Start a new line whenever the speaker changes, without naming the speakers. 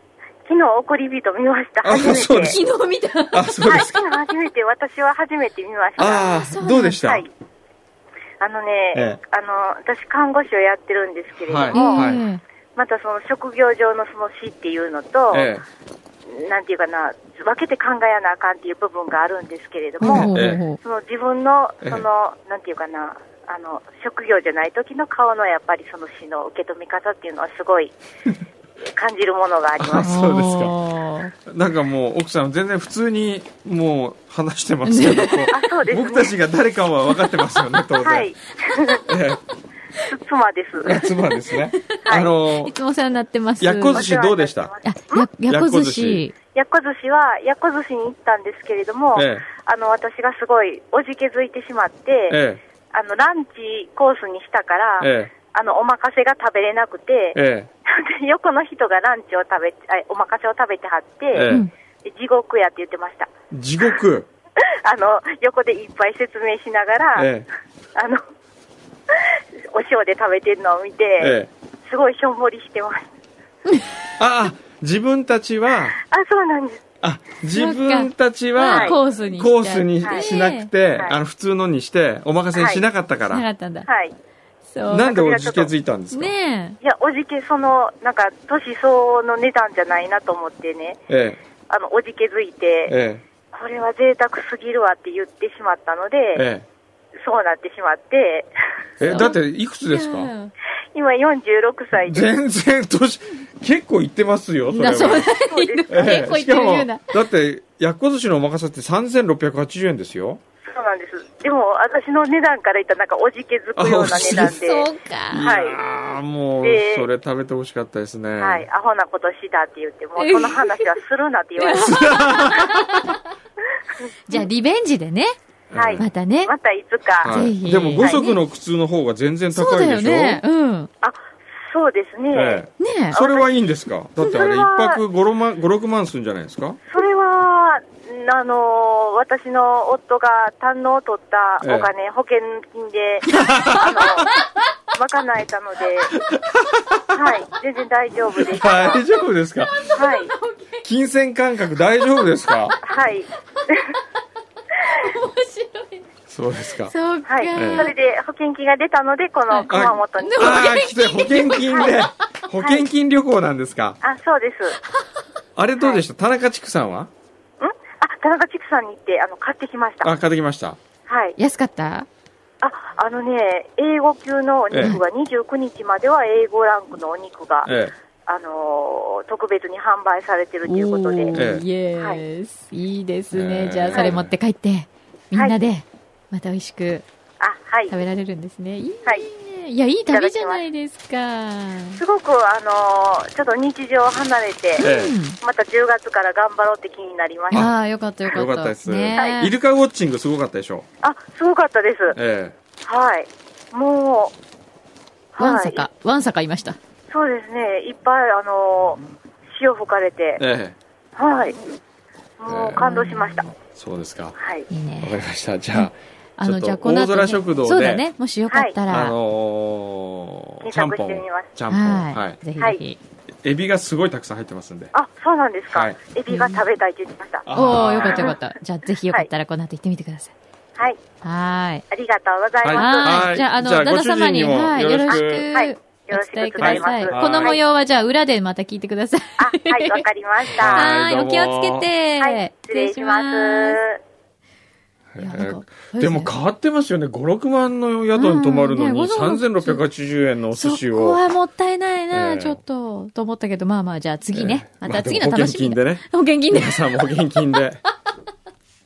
昨日、送り人見ました。
あ
初めて。
そうです
昨日見た。
あ、そうですか。
はい、昨日初めて、私は初めて見ました。
あ
あそうな
あ、
んだ
どうでした、
はい。あのね、
ええ
あの、私、看護師をやってるんですけれども、
はいはい
え
またその職業上のその死っていうのと、
え
なんていうかな、分けて考えやなあかんっていう部分があるんですけれど
え
も、
ほうほう
ええ
ほう
その自分の、
ええ
その、なんていうかな、あの、職業じゃない時の顔のやっぱりその死の受け止め方っていうのはす ごい感じるものがありま
あ
す。
そうですか
あ
えなんかもう、奥さん全然普通に、もう話してますけど、こ
あ、そう
う
ですね。
僕たちが誰かは分かってますよ ね、当然。
はい。
え
つ妻です。
え、妻です ね。あ
ー
の
い、つもお世話になってます。
やっこ寿司どうでし
お世
た
話になって
あ、や、やこ寿司。
やっこ寿司は、やっこ寿司に行ったんですけれども、
え
あの、私がすごいおじけづいてしまって、
え、え
あの、ランチコースにしたから
え、、え
あの、お任せが食べれなくて
え、、 え
横の人がランチを食べ、あお任せを食べてはっ
え
て、
うん
地獄やって言ってました。
え、地獄。
あの、横でいっぱい説明しながら、
え
あの、 お塩で食べてるのを見
え、
て、
ええ。
すごいしょんぼりしてます。
ああ、自分たちは、
あ、そうなんです。
あ、自分たちは
はい、
コースにしちゃう。
コースに
はい
しなくて、
はい
あの、普通のにして、お任せにしなかったか。
なからったんだ。
はい。
そう。
なんでおじけづいたんですか
ね
いや、おじけ、その、なんか、年相応の値段じゃないなと思ってね、
え
あの、おじけづい
え、
て、
え
これは贅沢すぎるわって言ってしまったの
え、
で、
え
そうなってしまって、
そ
え。え、
う
だって、いく
え。
つです
い
か
や
今46歳です。
全然年、結構いってますよ、それ
だそう
は。
そうです
ええ
結構いってるような
しかもだって、やっこ寿司のお任せって3680円ですよ。
そうなんです。でも、私の値段から言ったら、なんか、おじけづくような値段で、
そう
い
か。
はい
やー、もう
で、
それ食べてほしかったですね。
はい、アホなことしたって言って、もう、その話はするなって言われて、
じゃあ、リベンジでね。
うん
はい
またね。
またいつか、
はい
ぜひ
でも5足の靴の方が全然
そう
高い
だ
で
よ
しょ
ね。うん。
あ、そうですね。
ええ
ねえ。
それはいいんですかだってあれ
それ
一
は
泊5、万、5、6万するんじゃないですか
それは、んあのー私の夫が堪能を取ったお金、保険金で、あ の、賄えたので、はい、全然大丈夫です。は
大丈夫ですか
い、
金銭感覚大丈夫です か
はい、
面白い。
そうですか。
そうか。
はい。
え
それで保険金が出たので、この熊本に。
ああ、来て、保険金で、保険金旅行なんですか。
あ、そうです。
あれどうでした田中畜さんは
んあ、田中畜産に行って、あの、買ってきました。
あ、買ってきました。
はい。
安かった
あ、あのね、英語級のお肉が29日までは英語ランクのお肉が、
え
あのー特別に販売されてるということで、
おー
え
イエ
はい
ース。いいですね。
えー
じゃあ、それ持って帰って、みんなで、また美味しく
あ、はい
食。べられるんですね。いいね。
はい
いや、いい旅じゃないですか。
すごく、あのーちょっと日常離れて
え、え
また10月から頑張ろうって気になりま
うん、
した。
ああ、よかったよ
え。
かった。
よかったです。
ね
イルカウォッチングすごかったでしょ
あ、すごかったで
え
す。はい。もう、
わんさ
い。
か、わんさかいました。
そうですね、いっぱい、あのー潮吹かれて
え。、ええ。
はい。
え
も
え
う感動しました。
そうですか。わ
はい。
いい
かり
ね。
ました。じゃ
あの、
ちょっと
じゃあ、この後、ね。
大空食堂で
そうだね。もしよかった
あ、
ら。
あのー、ちゃんぽん
検索してみます。
ちゃんぽん。は
はいい。。ぜひ
は
ぜひ
い。
エビがすごいたくさん入ってますんで。
あ、そうなんですか。
はい
エビが食べたいって言ってました。
あ
おおよかったよかった。じゃあ、ぜひよかったら、この後行ってみてください。
はい。
はーい。
ありがとうございます。
はい
はい。じゃあ、あの、
じゃあ
旦那様に、
ご主人にも
はい、
よ
よ
ろ
ろ
し
し
く
く
はいよろし
お
く
伝えください。
お伝えください
この模様は、じゃあ、裏でまた聞いてください。
あ、はい、わかりました。
はい
はい、
どう
お
も
気をつけ
はい
て。、
失礼します。
いやなんか
えーでも変わってますよね。5、6万の宿に泊まるの
うん
に
ね
3680円のお
そ
寿司
こ
を。
はもったいないな、
ええ
ちょっと、と思ったけど、まあまあ、じゃあ次ね。
えー
また次の楽しみ。
まあでも保険金
保険 金で。
でね。皆さんも保険 金で。